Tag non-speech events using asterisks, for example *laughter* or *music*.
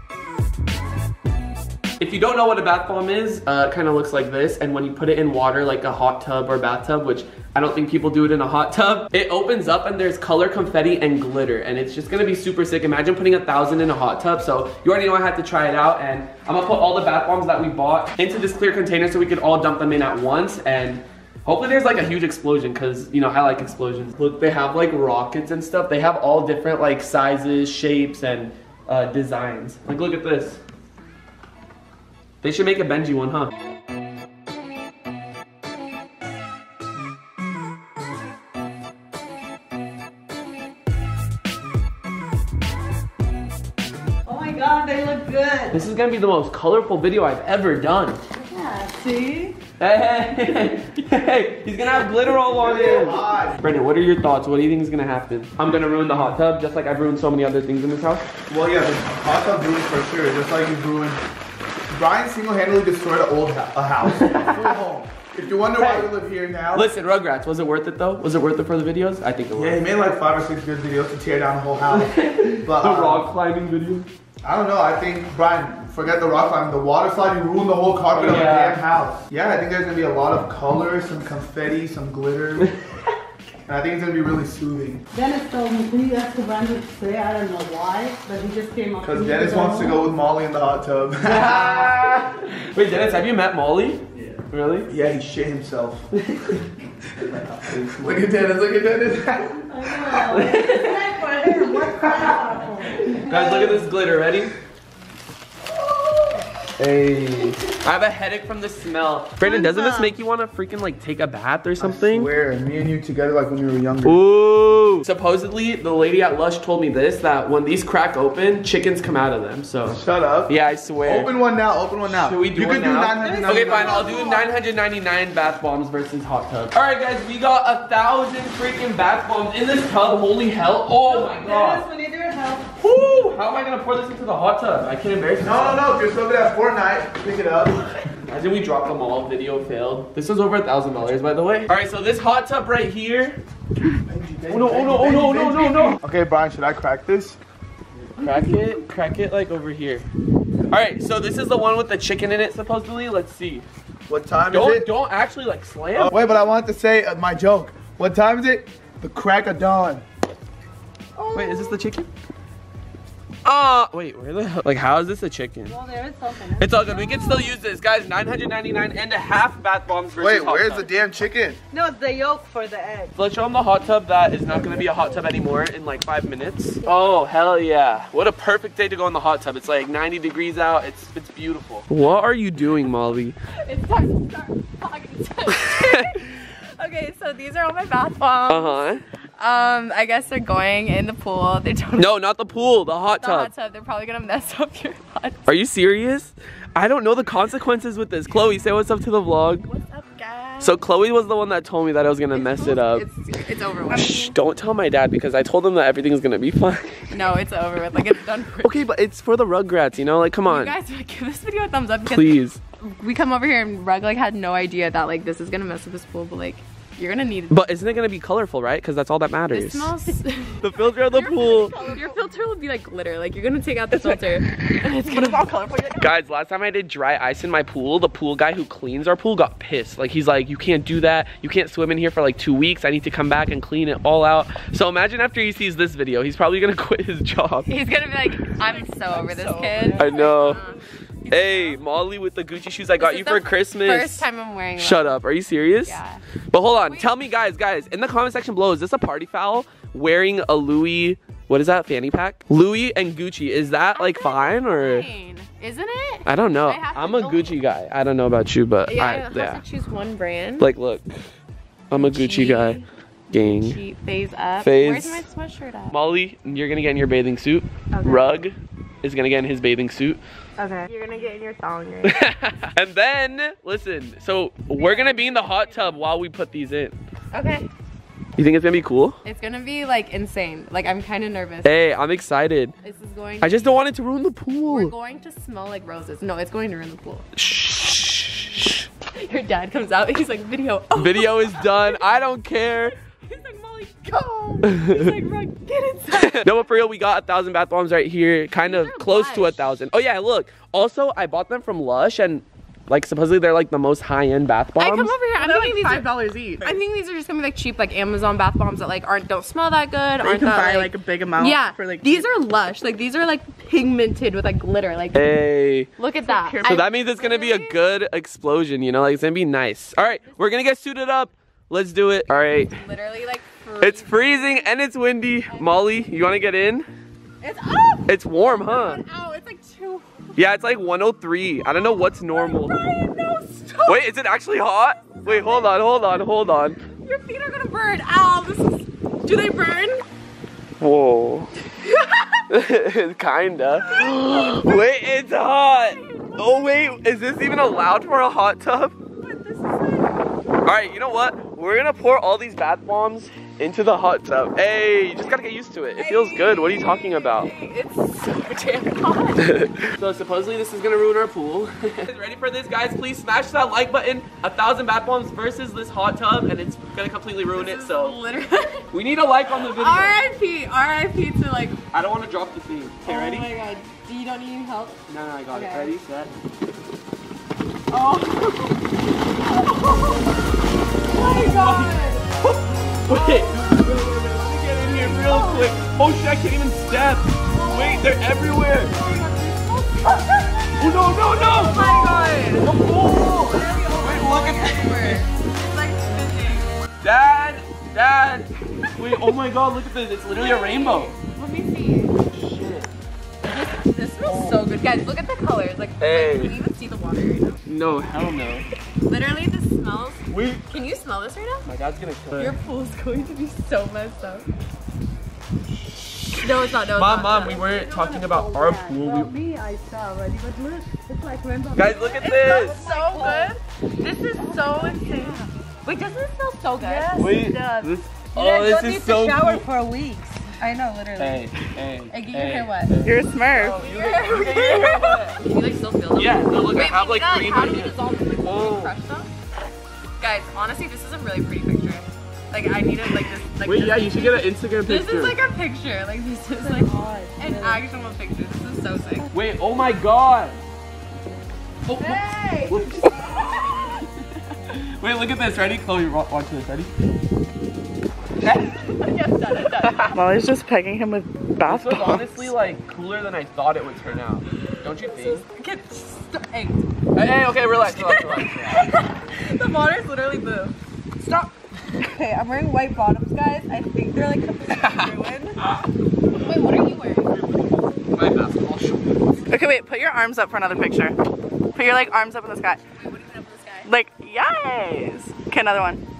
You don't know what a bath bomb is, uh, it kind of looks like this. And when you put it in water, like a hot tub or bathtub, which I don't think people do it in a hot tub, it opens up and there's color confetti and glitter. And it's just gonna be super sick. Imagine putting a thousand in a hot tub. So you already know I had to try it out. And I'm gonna put all the bath bombs that we bought into this clear container so we could all dump them in at once. And Hopefully there's like a huge explosion because you know I like explosions. Look, they have like rockets and stuff. They have all different like sizes, shapes, and uh, designs. Like look at this. They should make a Benji one, huh? oh my god, they look good. This is gonna be the most colorful video I've ever done. Yeah, see? Hey, hey, hey, hey, he's gonna have glitter all on him. Why? Brandon, what are your thoughts? What do you think is gonna happen? I'm gonna ruin the hot tub just like I've ruined so many other things in this house. Well, yeah, the hot tub ruined for sure. Just like you ruined. Brian single-handedly destroyed an old ho- a house, *laughs* full home. If you wonder why we live here now, Listen, Rugrats, was it worth it though? Was it worth it for the videos? I think it was. yeah, he made like five or six good videos to tear down the whole house. *laughs* But The uh, rock climbing video. I don't know. I think Brian, forget the rock climbing. The water slide, you ruined the whole carpet of the damn house. Yeah, I think there's gonna be a lot of color, some confetti, some glitter, *laughs* and I think it's gonna be really soothing. Dennis told me, can you ask Brandon to stay? I don't know why, but he just came up Because Dennis with wants to go with Molly in the hot tub. *laughs* *laughs* Wait, Dennis, have you met Molly? yeah. Really? Yeah, he shit himself. *laughs* look at Dennis. Look at Dennis. I know. It's like for him. What kind of apple? Guys, look at this glitter. Ready? Hey. I have a headache from the smell. Brandon, doesn't this make you want to freaking like take a bath or something? Where me and you together like when we were younger. Ooh. Supposedly, the lady at Lush told me this that when these crack open, chickens come out of them. So, Shut up. yeah, I swear. Open one now. Open one now. Should we do you it can now? do 999. Okay, fine. I'll do 999 bath bombs versus hot tub. All right, guys, we got a thousand freaking bath bombs in this tub. Holy hell! Oh my god! Yes, we need your help. Woo! How am I gonna pour this into the hot tub? I can't embarrass No, myself. no, no. Just look at that Fortnite. Pick it up. Imagine we dropped them all. Video failed. This was over a thousand dollars, by the way. All right, so this hot tub right here. Oh no! Oh no! Oh no! No! No! No! Okay, Brian, should I crack this? Crack it. Crack it like over here. All right, so this is the one with the chicken in it, supposedly. Let's see. What time Don't is it? don't actually like slam. Oh, wait, but I wanted to say uh, my joke. What time is it? The crack of dawn. Wait, is this the chicken? Uh, wait, where the hell? Like, how is this a chicken? Well, there is something. It's all good. We can still use this, guys. 999 and a half bath bombs versus Wait, hot where's tub. the damn chicken? No, it's the yolk for the egg. So let's show them the hot tub that is not gonna be a hot tub anymore in like five minutes. Oh hell yeah! What a perfect day to go in the hot tub. It's like 90 degrees out. It's it's beautiful. What are you doing, Molly? It's time to start *laughs* vlogging. *laughs* okay, so these are all my bath bombs. Uh huh. Um, I guess they're going in the pool. They don't No, not the pool. The hot the tub. hot tub. They're probably gonna mess *laughs* up your hot. Tub. Are you serious? I don't know the consequences with this. Chloe, say what's up to the vlog. What's up, guys? So Chloe was the one that told me that I was gonna mess it up. It's, it's over with. Shh, don't tell my dad because I told him that everything's gonna be *laughs* fine. No, it's over with. Like it's done. For okay, but it's for the Rugrats, you know? Like, come on. You guys, *laughs* give this video a thumbs up Please. we come over here and Rug like had no idea that like this is gonna mess up his pool, but like you're gonna need it. But isn't it gonna be colorful, right? Because that's all that It matters. smells. *laughs* *laughs* the filter of the Your pool. filter- Your filter will be like glitter. Like you're gonna take out the filter and it's gonna be all colorful. You're like, ah. Guys, last time I did dry ice in my pool, the pool guy who cleans our pool got pissed. Like he's like, you can't do that. You can't swim in here for like two weeks. I need to come back and clean it all out. So imagine after he sees this video, he's probably gonna *laughs* quit his job. He's gonna be like, I'm so over this kid. I know. Uh-huh. Hey, Molly with the Gucci shoes I got you for Christmas. First time I'm wearing them. Shut up. Are you serious? Yeah. But hold on. Tell me, guys, guys, in the comment section below, is this a party foul wearing a Louis, what is that, fanny pack? Louis and Gucci. Is that like fine or? Fine. Isn't it? I don't know. I I'm a Gucci guy. I don't know about you, but Yeah, I I, have yeah. to choose one brand. Like, look, I'm a Gucci Gucci. guy. Gang. Cheap phase up. Phase. Where's my sweatshirt at? Molly, you're gonna get in your bathing suit. Okay. Rug is gonna get in his bathing suit. Okay. You're gonna get in your thong right? *laughs* and then, listen, so we're gonna be in the hot tub while we put these in. okay. You think it's gonna be cool? It's gonna be like insane. Like I'm kind of nervous. Hey, I'm excited. This is going. I just don't want it to ruin the pool. We're going to smell like roses. No, it's going to ruin the pool. Shh. *laughs* Your dad comes out. He's like, video. Oh. Video is done. I don't care. *laughs* He's like, Molly. He's like, Rug, get inside. *laughs* no, but for real, we got a thousand bath bombs right here, kind of These are close to a Lush. thousand. Oh yeah, look. Also, I bought them from Lush, and like supposedly they're like the most high-end bath bombs. I come over here. I'm thinking these are. dollars each. I think these are just gonna be like cheap, like Amazon bath bombs that like aren't don't smell that good. you aren't can that, buy like, like a big amount. yeah. For like these are lush. Like these are like pigmented with like glitter. Like Hey. look at that. So I- that means it's gonna be a good explosion, you know? Like it's gonna be nice. All right, we're gonna get suited up. Let's do it. All right. Literally like. It's freezing and it's windy. Molly, you wanna get in? It's up. It's warm, huh? Ow! Oh, it's like two. Yeah, it's like 103. I don't know what's normal. Ryan, no, stop. Wait, is it actually hot? Wait, hold on, hold on, hold on. Your feet are gonna burn. Ow! This is. Do they burn? Whoa. *laughs* Kinda. *gasps* Wait, it's hot. Oh wait, is this even allowed for a hot tub? But this is like. All right, you know what? We're gonna pour all these bath bombs into the hot tub. Hey, you just gotta get used to it. It feels good. What are you talking about? It's so damn hot. *laughs* so supposedly this is gonna ruin our pool. *laughs* Ready for this, guys? Please smash that like button. A thousand bath bombs versus this hot tub, and it's gonna completely ruin it. So Literally. *laughs* we need a like on the video. R.I.P. R.I.P. to like. I don't want to drop the thing. Okay, ready? Oh my god. Do you don't need any help? No, no, I got Okay. it. Ready, set. Oh. oh my god. Wait, wait, wait, wait, let me get in here real quick. Oh shit, I can't even step. Wait, they're everywhere. Oh no, no, no! Oh my god. Oh, wait, look at that. It's like spinning. Dad, Dad. Wait, oh my god, look at this. It's literally a rainbow. Let me see. Shit. This smells so good. Guys, Guys, look at the colors. Like, Hey. like, can you even see the water right now? No, hell no. Literally, this smells. We. *laughs* Can you smell this right now? My dad's gonna kill Your pool's going to be so messed up. No, it's not. No, it's Mom, not, mom, we weren't talking about our pool. Well, We... me, I saw already, but look, it's like rainbow. Guys, look at It this. smells so good. This is so insane. Wait, doesn't it smell so good? Yes, Wait, it does. this. You Oh, don't this need is so to shower cool. for weeks. I know, literally. Hey, hey. Hey, get your hey, hair wet. hey. You're a smurf. Oh, you get- you get your hair wet. You like still feel them? Yeah, no, look, I Wait, have like Nat, three How do we dissolve them? Like, Oh. crush them? Guys, honestly, this is a really pretty picture. Like, I needed like this. Like, Wait, this, yeah, you should get an Instagram picture. This is like a picture. Like, this is like God, an actual picture. This is so sick. Wait, oh my god. Oh, oh. Hey! *laughs* Wait, look at this. Ready? Chloe, wa- watch this. Ready? *laughs* yes, done it, done. Molly's just pegging him with bath This was bombs. honestly like cooler than I thought it would turn out. Don't you think? Get st- hey, Hey, hey, okay, relax, relax, relax. *laughs* the water's literally blue. Stop. Okay, I'm wearing white bottoms, guys. I think they're like completely ruined. *laughs* Wait, what are you wearing? My basketball shorts. Okay, wait, put your arms up for another picture. Put your like arms up in the sky. Wait, what do you doing up in this guy? Like, yes! Okay, another one.